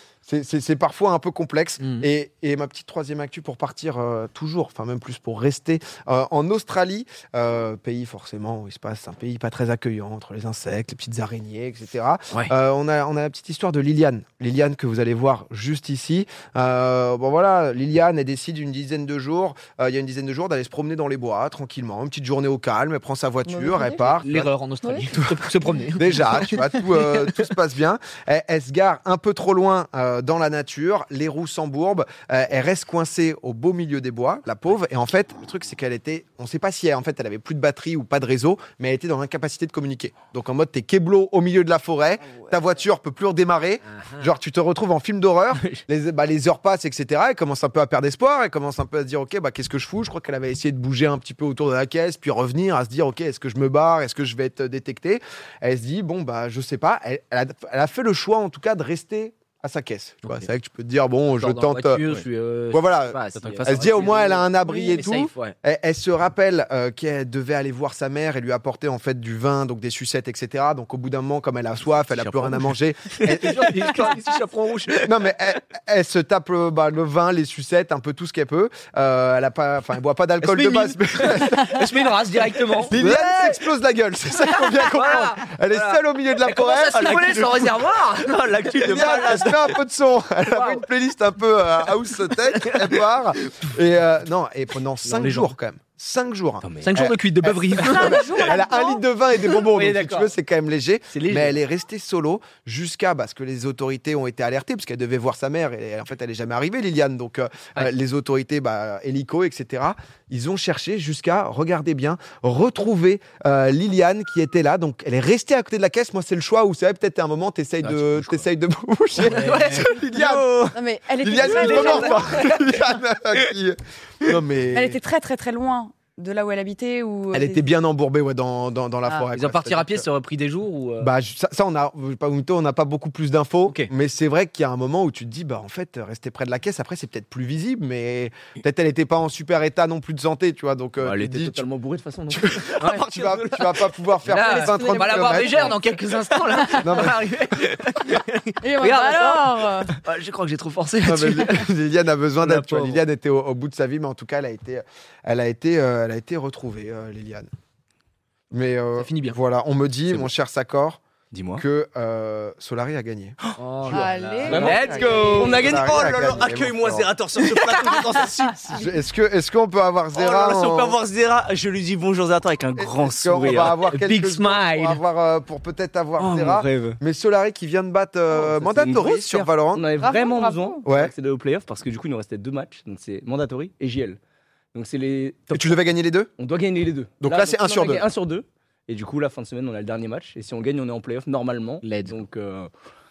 c'est- C'est c'est parfois un peu complexe. Mhm. Et, et ma petite troisième actu pour partir euh, toujours, enfin même plus pour rester euh, en Australie, euh, pays forcément où il se passe un pays pas très accueillant entre les insectes, les petites araignées, etc. Ouais. Euh, on, a, on a la petite histoire de Liliane. Liliane que vous allez voir juste ici. Euh, bon voilà, Liliane, elle décide une dizaine de jours, euh, il y a une dizaine de jours d'aller se promener dans les bois tranquillement, une petite journée au calme, elle prend sa voiture, mais elle part. L'erreur en Australie, se, se promener. Déjà, tu vois, tout, euh, tout se passe bien. Elle, elle se gare un peu trop loin euh, dans la nature, les roues s'embourbent, euh, elle reste coincée au beau milieu des bois, la pauvre. Et en fait, le truc, c'est qu'elle était, on sait pas si elle, en fait, elle avait plus de batterie ou pas de réseau, mais elle était dans l'incapacité de communiquer. Donc en mode, t'es keblo au milieu de la forêt, ta voiture peut plus redémarrer. Ah. Genre, tu te retrouves en film d'horreur, les, bah, les heures passent, etc. Elle commence un peu à perdre espoir, elle commence un peu à se dire, OK, bah, qu'est-ce que je fous Je crois qu'elle avait essayé de bouger un petit peu autour de la caisse, puis revenir, à se dire, OK, est-ce que je me barre Est-ce que je vais être détecté Elle se dit, bon, bah, je sais pas. Elle, elle a, elle a fait le choix, en tout cas, de rester à sa caisse. Tu vois, Ok. C'est vrai que tu peux te dire, bon, je Genre dans la tente. voiture, ouais. je suis, euh, Ouais, voilà. je sais pas, si, T'attends que euh, ça Elle se dit, au moins, elle a un abri Oui, et mais tout. safe, ouais. Elle, elle se rappelle euh, qu'elle devait aller voir sa mère et lui apporter en fait du vin, donc des sucettes, etc. Donc au bout d'un moment, comme elle a soif, elle a plus Chaperon rien à rouge. manger. Elle- chaperon rouge. non mais elle, elle se tape le, bah, le vin, les sucettes, un peu tout ce qu'elle peut. Euh, elle a pas, enfin, elle boit pas d'alcool de Elle base. se Elle se met une race directement. Liliane s'explose la gueule, c'est ça qu'il faut bien comprendre. Voilà. Elle est Voilà. seule au milieu de la Elle forêt. commence à elle a- s'envoler son réservoir. L'actu de Liliane, elle se fait un peu de son. Elle a Wow. fait une playlist un peu euh, house tech. Elle part. Et euh, non, et pendant Non, 5 les gens. jours quand même. 5 jours. Attends, mais- 5 jours de cuite de bœuf rive. Cinq jours Elle a un là-dedans. litre de vin et des bonbons. Oui, donc, si tu d'accord. veux, c'est quand même léger. C'est léger. Mais elle est restée solo jusqu'à bah, ce que les autorités ont été alertées, parce qu'elle devait voir sa mère. Et en fait, elle n'est jamais arrivée, Liliane. Donc, euh, Ouais. euh, les autorités, bah, hélico, etc., ils ont cherché jusqu'à, regardez bien, retrouver euh, Liliane qui était là. Donc, elle est restée à côté de la caisse. Moi, c'est le choix où, c'est vrai, peut-être à un moment, tu essayes Ah, de tu bouges, quoi. t'essayes de bouger. Liliane, Non, mais elle était Liliane, loin, c'est déjà. vraiment pas. hein. Liliane, euh, qui- Non, mais. Elle était très très très loin de là où elle habitait ou Elle était bien embourbée ouais, dans, dans, dans la Ah, forêt. Ils quoi. ont partir à pied, C'est-à-dire ça aurait pris des jours ou. euh, Bah, je- ça, ça, on a euh, pas Umto, on n'a pas beaucoup plus d'infos, Ok. mais c'est vrai qu'il y a un moment où tu te dis bah en fait euh, rester près de la caisse après c'est peut-être plus visible, mais peut-être elle n'était pas en super état non plus de santé, tu vois donc euh, Bah, Elle tu te était dis, totalement bourrée de toute façon. non tu, tu vas tu vas pas pouvoir faire Là, plus de 20 on 30 va la voir kilomètres. légère dans quelques instants là. Non, mais- Et on- Regarde, alors Ah, Je crois que j'ai trop forcé. Non, là-dessus. mais Li- Liliane a besoin La d'aide. tu vois. pauvre. Liliane était au, au bout de sa vie, mais en tout cas, elle a été, elle a été, euh, elle a été retrouvée, euh, Liliane. Mais euh, Ça finit bien. Hein Voilà, on me dit, C'est mon bon. cher Sakor, Dis-moi. que euh, Solari a gagné. Oh, là là. Allez. Vraiment. Let's go On a gagné. Oh là là, accueille-moi, ah, Zerator sur ce plateau, j'entends ça Je- Est-ce que, est-ce qu'on peut avoir Oh Oh Zera en- Zera, je lui dis bonjour Zerator avec un grand Est-ce qu'on va avoir Big quelques secondes smile. pour, avoir, euh, pour peut-être avoir Zera. Oh, rêve. Mais Solari qui vient de battre euh, Ça, c'est une Mandatory grosse sur perf- Valorant. On avait Bravo, vraiment bravo. besoin Ouais. d'accéder aux playoffs parce que du coup, il nous restait deux matchs. Donc c'est Mandatory et JL. Donc c'est les Et top. tu devais gagner les deux On doit gagner les deux. Donc là, c'est un sur deux. 1 sur 2. Et du coup, la fin de semaine, on a le dernier match. Et si on gagne, on est en playoff normalement. Let's go. Donc euh,